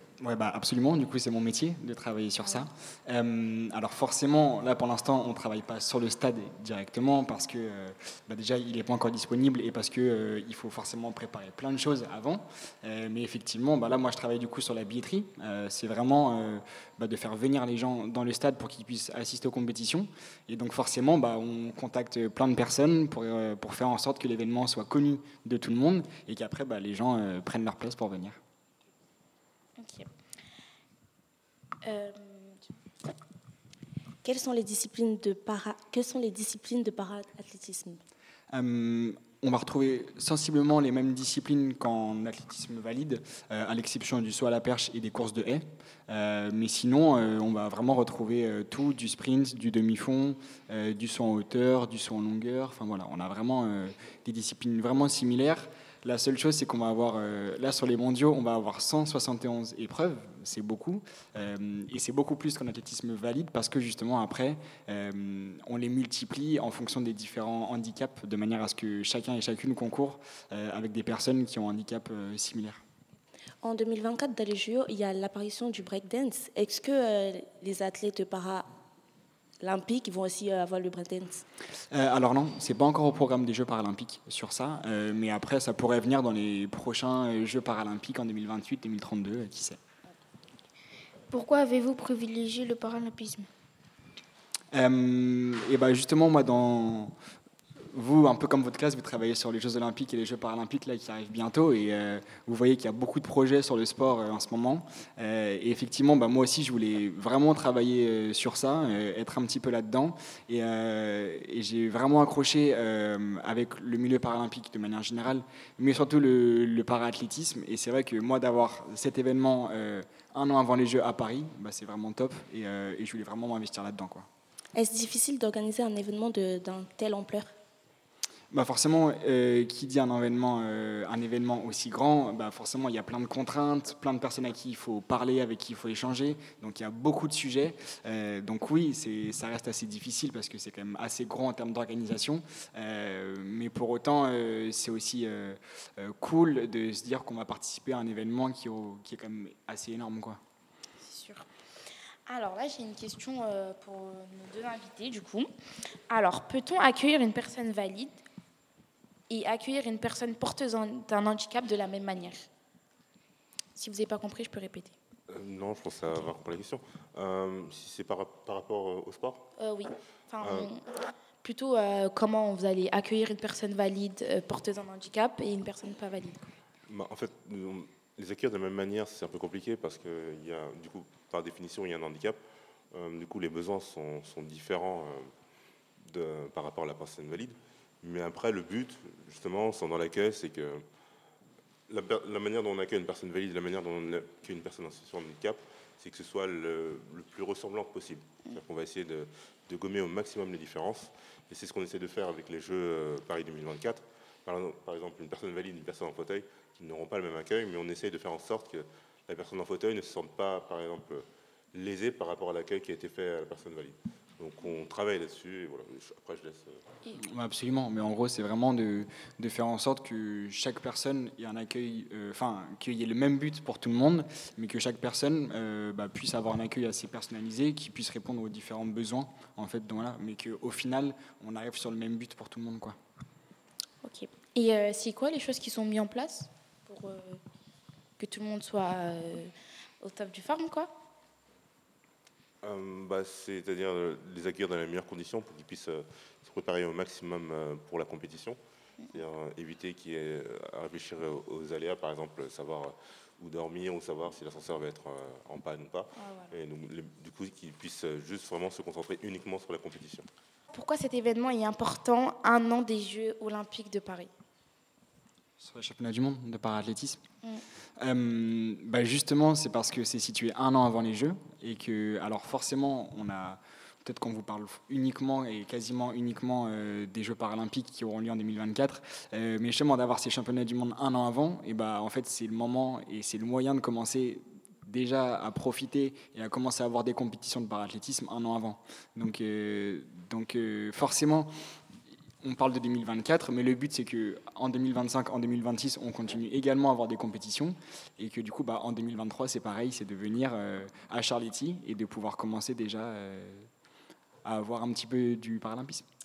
Oui, bah, absolument. Du coup, c'est mon métier de travailler sur ça. Euh, alors forcément, là pour l'instant, on ne travaille pas sur le stade directement parce que euh, bah, déjà, il n'est pas encore disponible et parce qu'il euh, il faut forcément préparer plein de choses avant. mais effectivement, bah, là, moi, je travaille du coup sur la billetterie. c'est vraiment bah, de faire venir les gens dans le stade pour qu'ils puissent assister aux compétitions. Et donc forcément, on contacte plein de personnes pour, pour faire en sorte que l'événement soit connu de tout le monde et qu'après, les gens prennent leur place pour venir. Euh, quelles sont les disciplines de para Quelles sont les disciplines de para-athlétisme? Euh, on va retrouver sensiblement les mêmes disciplines qu'en athlétisme valide, euh, à l'exception du saut à la perche et des courses de haies. mais sinon, on va vraiment retrouver tout, du sprint, du demi-fond, du saut en hauteur, du saut en longueur. Enfin voilà, on a vraiment des disciplines vraiment similaires. La seule chose, c'est qu'on va avoir, euh, là sur les mondiaux, on va avoir 171 épreuves, c'est beaucoup, euh, et c'est beaucoup plus qu'en athlétisme valide parce que justement après, euh, on les multiplie en fonction des différents handicaps de manière à ce que chacun et chacune concourt avec des personnes qui ont un handicap similaire. En 2024, dans les JO, il y a l'apparition du breakdance. Est-ce que les athlètes para olympiques vont aussi euh, avoir le breakdance euh, Alors non, c'est pas encore au programme des Jeux paralympiques sur ça, euh, mais après ça pourrait venir dans les prochains Jeux paralympiques en 2028, 2032, qui sait. Pourquoi avez-vous privilégié le paralympisme? Et ben justement, moi, dans, vous, un peu comme votre classe, vous travaillez sur les Jeux Olympiques et les Jeux Paralympiques là, qui arrivent bientôt. Et euh, vous voyez qu'il y a beaucoup de projets sur le sport euh, en ce moment. Euh, et effectivement, bah, moi aussi, je voulais vraiment travailler sur ça, être un petit peu là-dedans. Et, j'ai vraiment accroché avec le milieu paralympique de manière générale, mais surtout le, le paraathlétisme. Et c'est vrai que moi, d'avoir cet événement un an avant les Jeux à Paris, bah, c'est vraiment top. Et, et, je voulais vraiment m'investir là-dedans. Est-ce difficile d'organiser un événement d'un telle ampleur? Bah forcément, euh, qui dit un événement, euh, un événement aussi grand, bah forcément il y a plein de contraintes, plein de personnes à qui il faut parler, avec qui il faut échanger. Donc il y a beaucoup de sujets. Euh, donc oui, ça reste assez difficile parce que c'est quand même assez grand en termes d'organisation. mais pour autant, c'est aussi cool de se dire qu'on va participer à un événement qui, qui est quand même assez énorme. C'est sûr. Alors là, j'ai une question pour nos deux invités, du coup. Alors, peut-on accueillir une personne valide et accueillir une personne porteuse d'un handicap de la même manière Si vous n'avez pas compris, je peux répéter. Euh, non, je pense que ça va répondre la question. Euh, si c'est par, par, rapport euh, au sport? Oui. Enfin, plutôt comment vous allez accueillir une personne valide porteuse d'un handicap et une personne pas valide bah, En fait, les accueillir de la même manière, c'est un peu compliqué parce que, y a, du coup, par définition, il y a un handicap. du coup, les besoins sont, sont différents de, par rapport à la personne valide. Mais après, le but, justement, sans dans l'accueil, c'est que la, manière dont on accueille une personne valide, la manière dont on accueille une personne en situation de handicap, c'est que ce soit le, plus ressemblant possible. C'est-à-dire va essayer de, gommer au maximum les différences. Et c'est ce qu'on essaie de faire avec les Jeux euh, Paris 2024. Par, par, exemple, une personne valide, une personne en fauteuil, qui n'auront pas le même accueil, mais on essaie de faire en sorte que la personne en fauteuil ne se sente pas, par exemple, lésée par rapport à l'accueil qui a été fait à la personne valide. Donc on travaille là-dessus et voilà. Après je laisse. Euh, absolument, mais en gros c'est vraiment de, de, faire en sorte que chaque personne ait un accueil, euh, enfin qu'il y ait le même but pour tout le monde, mais que chaque personne euh, bah, puisse avoir un accueil assez personnalisé, qui puisse répondre aux différents besoins en fait, donc, voilà, mais qu'au final on arrive sur le même but pour tout le monde quoi. Ok. Et c'est quoi les choses qui sont mises en place pour que tout le monde soit au top du farm quoi? Euh, bah, C'est-à-dire les accueillir dans les meilleures conditions pour qu'ils puissent euh, se préparer au maximum euh, pour la compétition. C'est-à-dire éviter qu'il y ait à réfléchir aux aléas, par exemple, savoir où dormir ou savoir si l'ascenseur va être en panne ou pas. Ah, Et du coup, qu'ils puissent juste vraiment se concentrer uniquement sur la compétition. Pourquoi cet événement est important un an des Jeux olympiques de Paris? Sur les championnats du monde de parathlétisme Mm. Euh, bah Justement, c'est parce que c'est situé un an avant les Jeux et que, alors forcément, on a. Peut-être qu'on vous parle uniquement et quasiment uniquement euh, des Jeux paralympiques qui auront lieu en 2024, euh, mais justement d'avoir ces championnats du monde un an avant, et bah en fait c'est le moment et c'est le moyen de commencer déjà à profiter et à commencer à avoir des compétitions de parathlétisme un an avant. Donc, donc forcément, on parle de 2024, mais le but c'est que en 2025, en 2026, on continue également à avoir des compétitions et que du coup, bah, en 2023, c'est pareil, c'est de venir euh, à Charletti et de pouvoir commencer déjà euh, à avoir un petit peu du paralympisme.